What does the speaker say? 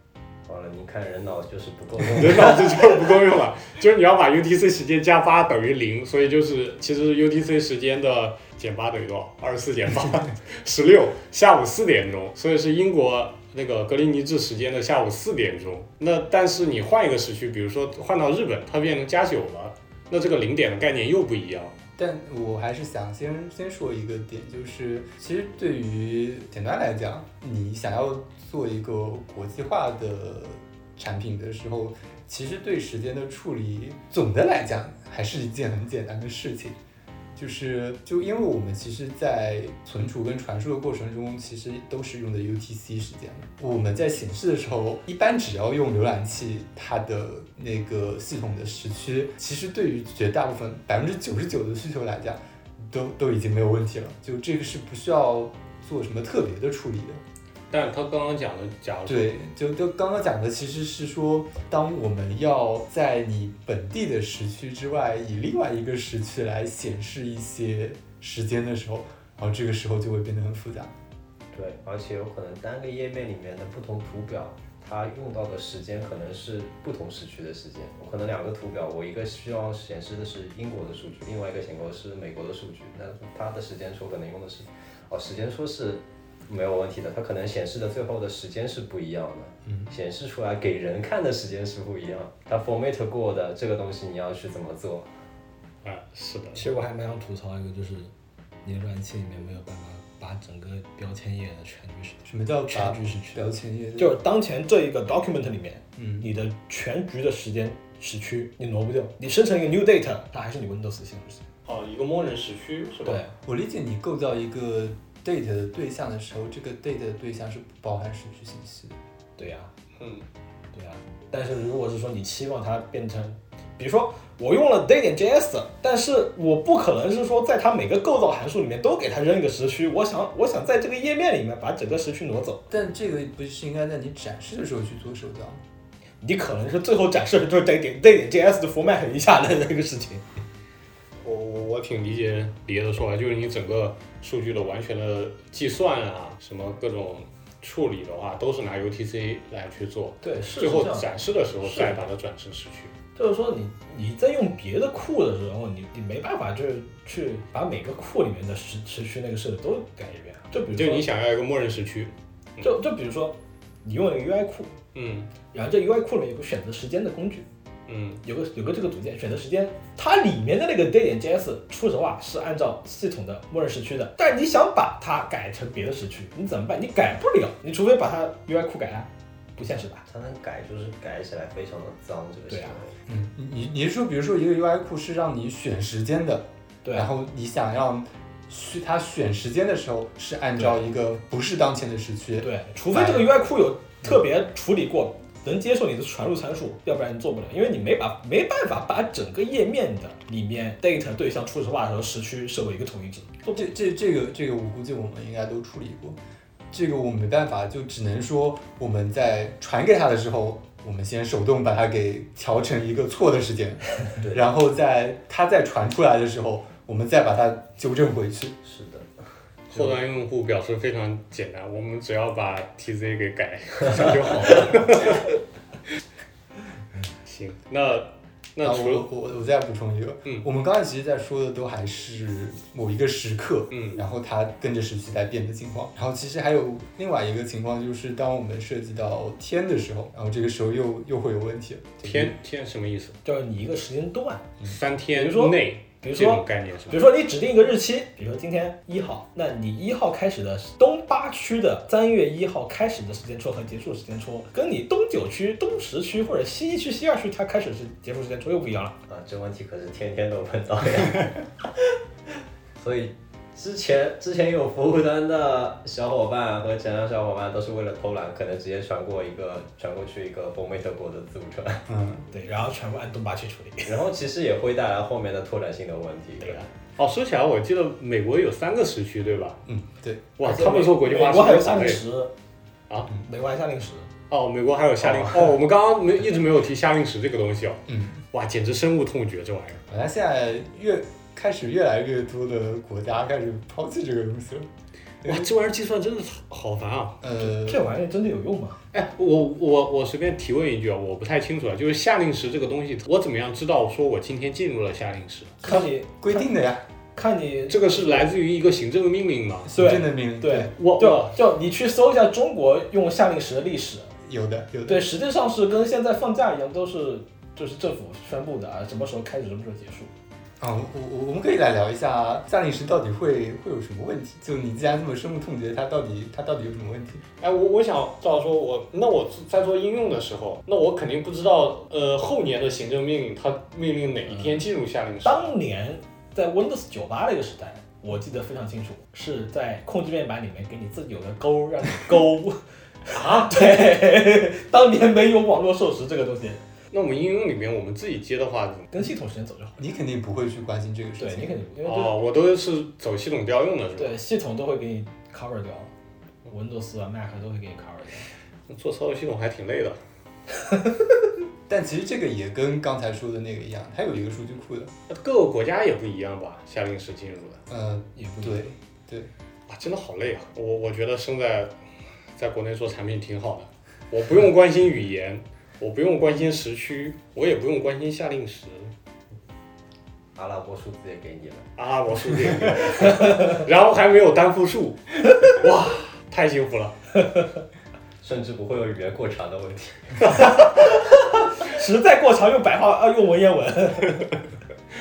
好了，你看人脑就是不 够用。人脑子就不够用了，就是你要把 UTC 时间加八等于零，所以就是其实 UTC 时间的减八等于多少？二十四减八，十六，下午四点钟，所以是英国那个格林尼治时间的下午四点钟。那但是你换一个时区，比如说换到日本，它变成加九了，那这个零点的概念又不一样。但我还是想先先说一个点，就是其实对于简单来讲，你想要做一个国际化的产品的时候，其实对时间的处理，总的来讲还是一件很简单的事情。就是就因为我们其实，在存储跟传输的过程中，其实都是用的 UTC 时间的。我们在显示的时候，一般只要用浏览器它的那个系统的时区，其实对于绝大部分百分之九十九的需求来讲，都都已经没有问题了。就这个是不需要做什么特别的处理的。但他刚刚讲的，假如对，就就刚刚讲的其实是说，当我们要在你本地的时区之外，以另外一个时区来显示一些时间的时候，然后这个时候就会变得很复杂。对，而且有可能单个页面里面的不同图表，它用到的时间可能是不同时区的时间。我可能两个图表，我一个需要显示的是英国的数据，另外一个显示的是美国的数据。那它的时间说可能用的是，哦，时间说是没有问题的，它可能显示的最后的时间是不一样的，嗯，显示出来给人看的时间是不一样。它 format 过的这个东西你要去怎么做？啊，是的，其实我还蛮想吐槽一个，就是你的浏览器里面没有办法把整个标签页的全局是什么叫全把局时区，标签页？就是当前这一个 document 里面，嗯，你的全局的时间时区你挪不掉，你生成一个 new date，它还是你 Windows 系统时间。哦，一个默认时区是吧？对，我理解你构造一个 date 的对象的时候，这个 date 的对象是不包含时序信息的。对呀、嗯，对呀、但是如果是说你期望它变成，比如说我用了 day 点 js，但是我不可能是说在它每个构造函数里面都给它扔一个时区，我想我想在这个页面里面把整个时区挪走，但这个不是应该在你展示的时候去做手脚吗？你可能是最后展示的就是 day 点 day 点 js 的 format 一下的那个事情。我我我挺理解李爷的说法，就是你整个数据的完全的计算啊，什么各种处理的话，都是拿 UTC 来去做，对，是最后展示的时候是再把它转成时区。就是说你你在用别的库的时候，你你没办法就是去把每个库里面的时时区那个设置都改一遍，就比如就说你想要一个默认时区，就就比如说你用了一个 UI 库，嗯然后这 UI 库里面有个选择时间的工具。嗯有个有个这个组件选择时间，它里面的那个 day 点 js，说实话是按照系统的默认时区的，但你想把它改成别的时区，你怎么办？你改不了，你除非把它 UI 库改了，不现实吧？它能改就是改起来非常的脏，这个对行啊为。，嗯，你你你是说，比如说一个 UI 库是让你选时间的，对然啊，后你想让去它选时间的时候是按照一个不是当前的时区，对，除非这个 UI 库有特别处理过，能接受你的传入参数，要不然你做不了，因为你没把没办法把整个页面的里面 date 对象初始化和时区设为一个统一值。这这这个这个我估计我们应该都处理过，这个我没办法，就只能说我们在传给他的时候，我们先手动把它给调成一个错的时间对然后在它再传出来的时候，我们再把它纠正回去。是的，后端用户表示非常简单，我们只要把 TZ 给 改就好了。行，那那啊除了我我我再补充一个，嗯我们刚才其实在说的都还是某一个时刻，嗯然后它跟着时期在变的情况。然后其实还有另外一个情况，就是当我们涉及到天的时候，然后这个时候又又会有问题了。就是天天什么意思？就是你一个时间段，三比天如说内比如这说种概念是吧？比如说你指定一个日期，比如说今天一号，那你一号开始的东八区的三月一号开始的时间戳和结束时间戳，跟你东九区、东十区或者西一区、西二区它开始是结束时间戳又不一样了。啊，这问题可是天天都碰到呀。 所以之前之前有服务端的小伙伴和前端小伙伴都是为了偷懒，可能直接传过一个传过去一个 format 过的字母串，嗯，对，然后全部按东八区处理。 然后其实也会带来后面的拓展性的问题。对啊，哦，说起来，我记得美国有三个时区，对吧？嗯，对，哇，他们说哎国际化美哎国还有是夏很令累时啊。美国还有夏令时，哦，美国还有夏令哦，我们刚刚没一直没有提夏令时这个东西哦。嗯，哇，简直深恶痛绝这玩意儿。本来现在越开始越来越多的国家开始抛弃这个东西了。哇，这玩意儿计算真的好烦啊！呃，这玩意儿真的有用吗？哎，我我我随便提问一句啊，我不太清楚啊，就是夏令时这个东西，我怎么样知道说我今天进入了夏令时？看你规定的呀，看你这个是来自于一个行政的命令吗？行政的命令，对，我就我就你去搜一下中国用夏令时的历史，有的有的。对，实际上是跟现在放假一样，都是就是政府宣布的啊，什么时候开始，什么时候结束。啊、我我我们可以来聊一下夏令时到底会会有什么问题？就你既然这么深恶痛绝，它到底它到底有什么问题？哎，我我想知道说我，那我在做应用的时候，那我肯定不知道，呃，后年的行政命令它命令哪一天进入夏令时。当年在 Windows 九八那个时代，我记得非常清楚，是在控制面板里面给你自己有个勾，让你勾。啊， 对，当年没有网络授时这个东西，那我们应用里面我们自己接的话，怎么？跟系统时间走就好。你肯定不会去关心这个事对情。你肯定不，因为这、哦，我都是走系统调用的是吧？对系统都会给你 cover 掉，Windows 啊 Mac 都会给你 cover 掉。做操作系统还挺累的。但其实这个也跟刚才说的那个一样，它有一个数据库的。各个国家也不一样吧？夏令时进入的呃，也不一定对，啊，真的好累啊！我我觉得生在在国内做产品挺好的，我不用关心语言，我不用关心时区，我也不用关心夏令时。阿拉伯数字也啊给你了， 阿拉伯数字也没有，然后还没有单复数，哇，太幸福了。甚至不会有语言过长的问题。 实在过长用白话啊，用文言文。